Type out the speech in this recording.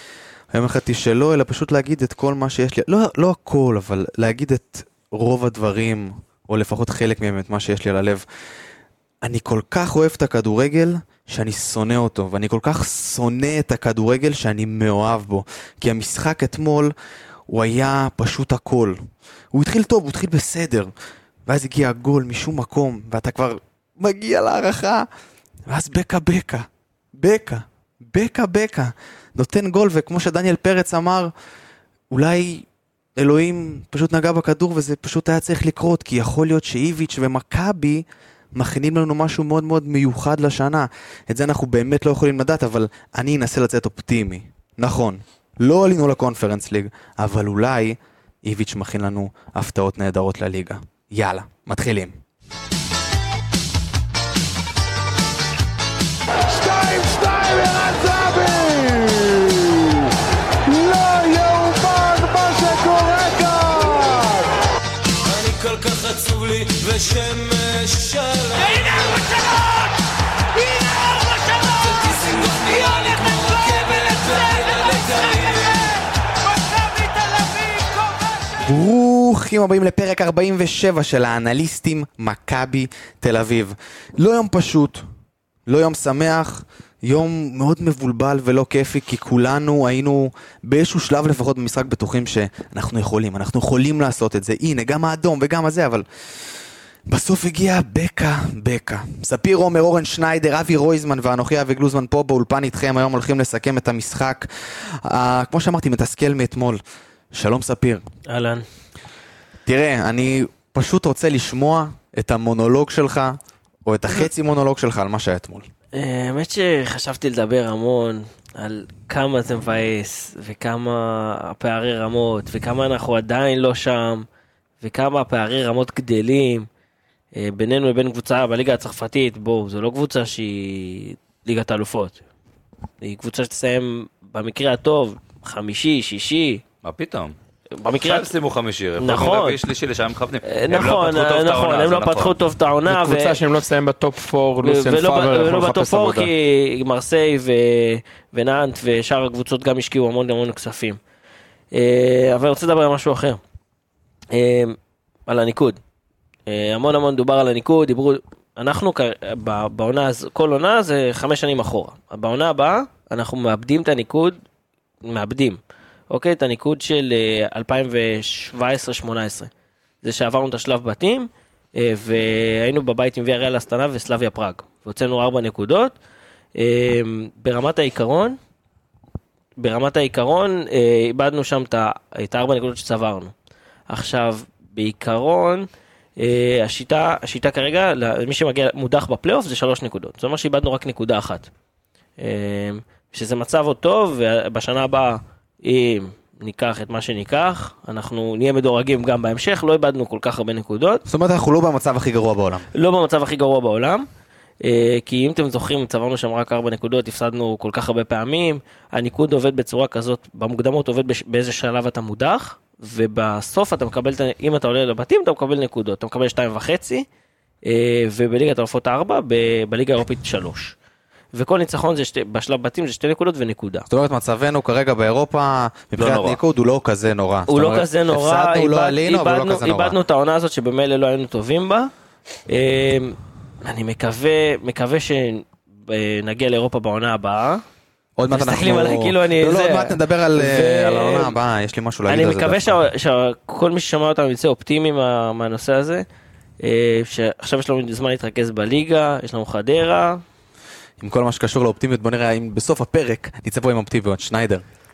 היום החלטתי שלא, אלא פשוט להגיד את כל מה שיש לי, לא, לא הכל, אבל להגיד את רוב הדברים, או לפחות חלק מהם, את מה שיש לי על הלב. אני כל כך אוהב את הכדורגל, שאני שונא אותו, ואני כל כך שונא את הכדורגל שאני מאוהב בו. כי המשחק אתמול, הוא היה פשוט הכל. הוא התחיל טוב, הוא התחיל בסדר. ואז הגיע הגול משום מקום, ואתה כבר מגיע להערכה, ואז בקה בקה, בקה, בקה בקה, נותן גול, וכמו שדניאל פרץ אמר, אולי אלוהים פשוט נגע בכדור וזה פשוט היה צריך לקרות, כי יכול להיות שאיביץ' ומכבי מכינים לנו משהו מאוד מאוד מיוחד לשנה. את זה אנחנו באמת לא יכולים לדעת, אבל אני אנסה לצאת אופטימי. נכון, לא עלינו לקונפרנס ליג, אבל אולי איביץ' מכין לנו הפתעות נהדרות לליגה. יאללה, מתחילים. שתיים, שתיים, ערן זהבי! ברוכים הבאים לפרק 47 של האנליסטים מכבי תל אביב. לא יום פשוט, לא יום שמח, יום מאוד מבולבל ולא כיפי, כי כולנו היינו באיזשהו שלב לפחות במשחק בטוחים שאנחנו יכולים, אנחנו יכולים לעשות את זה. הנה, גם האדום וגם הזה, אבל... בסוף הגיע בקה, בקה. ספיר עומר, אורן שניידר, אבי רויזמן ואנוכי אבי גלוזמן פה באולפן איתכם, היום הולכים לסכם את המשחק. Uh, כמו שאמרתי, מתסכל מאתמול. שלום ספיר. אהלן. תראה, אני פשוט רוצה לשמוע את המונולוג שלך, או את החצי מונולוג שלך על מה שהיה אתמול. אה, האמת שחשבתי לדבר המון על כמה זה מבאס, וכמה הפערי רמות, וכמה אנחנו עדיין לא שם, וכמה הפערי רמות גדלים אה, בינינו לבין קבוצה בליגה הצרפתית, בואו, זו לא קבוצה שהיא ליגת האלופות. היא קבוצה שתסיים במקרה הטוב, חמישי, שישי, מה פתאום? במקרה... סיימו חמישי, נכון. נכון. רביעי שלישי לשם מכוונים. אה, הם לא נכון, את נכון, הם לא נכון. פתחו טוב את העונה, ו- קבוצה שהם לא תסיים בטופ 4, לוסיאן פאבר, ולא יכול בטופ לחפש 4 עבודה. כי מרסיי ו- ונאנט ושאר הקבוצות גם השקיעו המון המון כספים. אה, אבל אני רוצה לדבר על משהו אחר. אה, על הניקוד. אה, המון המון דובר על הניקוד, דיברו, אנחנו בעונה, כל עונה זה חמש שנים אחורה. בעונה הבאה אנחנו מאבדים את הניקוד, מאבדים, אוקיי? את הניקוד של אה, 2017-2018. זה שעברנו את השלב בתים, אה, והיינו בבית עם ויה ריאל אסטנה וסלביה פראג. והוצאנו ארבע נקודות. אה, ברמת העיקרון, ברמת העיקרון, אה, איבדנו שם את הארבע נקודות שצברנו. עכשיו, בעיקרון, אה, השיטה, השיטה כרגע, למי שמגיע מודח בפלייאוף זה שלוש נקודות. זאת אומרת שאיבדנו רק נקודה אחת. אה, שזה מצב עוד טוב, ובשנה הבאה, אם ניקח את מה שניקח, אנחנו נהיה מדורגים גם בהמשך, לא איבדנו כל כך הרבה נקודות. זאת אומרת, אנחנו לא במצב הכי גרוע בעולם. לא במצב הכי גרוע בעולם. אה, כי אם אתם זוכרים, צברנו שם רק 4 נקודות, הפסדנו כל כך הרבה פעמים. הניקוד עובד בצורה כזאת, במוקדמות עובד בש- באיזה שלב אתה מודח, ובסוף אתה מקבל, אם אתה עולה לבתים, אתה מקבל נקודות. אתה מקבל 2.5, אה, ובליגת העופות 4, ב- בליגה האירופית 3. וכל ניצחון זה שתי, בשלב בתים זה 2 נקודות ונקודה. זאת אומרת, מצבנו כרגע באירופה, מבחינת נורא. ניקוד, הוא לא כזה נורא. הוא לא כזה נורא, הפסדנו, לא עלינו, אבל לא איבדנו- כזה נורא. איבדנו את העונה הזאת שבמילא לא היינו טובים בה. אה, אני מקווה, מקווה שנגיע לאירופה בעונה הבאה. עוד מעט מסתכלים אנחנו... עליי כאילו אני לא, לא, זה- עוד מעט נדבר על אה, ו- על העונה הבאה, יש לי משהו להגיד אני על זה. מקווה דווקא. שה- שכל מי ששמע אותנו יצא אופטימי מה- מהנושא הזה. אה, שעכשיו יש לנו זמן להתרכז בליגה, יש לנו חדרה. עם כל מה שקשור לאופטימיות, בוא נראה אם בסוף הפרק נצא פה עם אופטימיות. שניידר.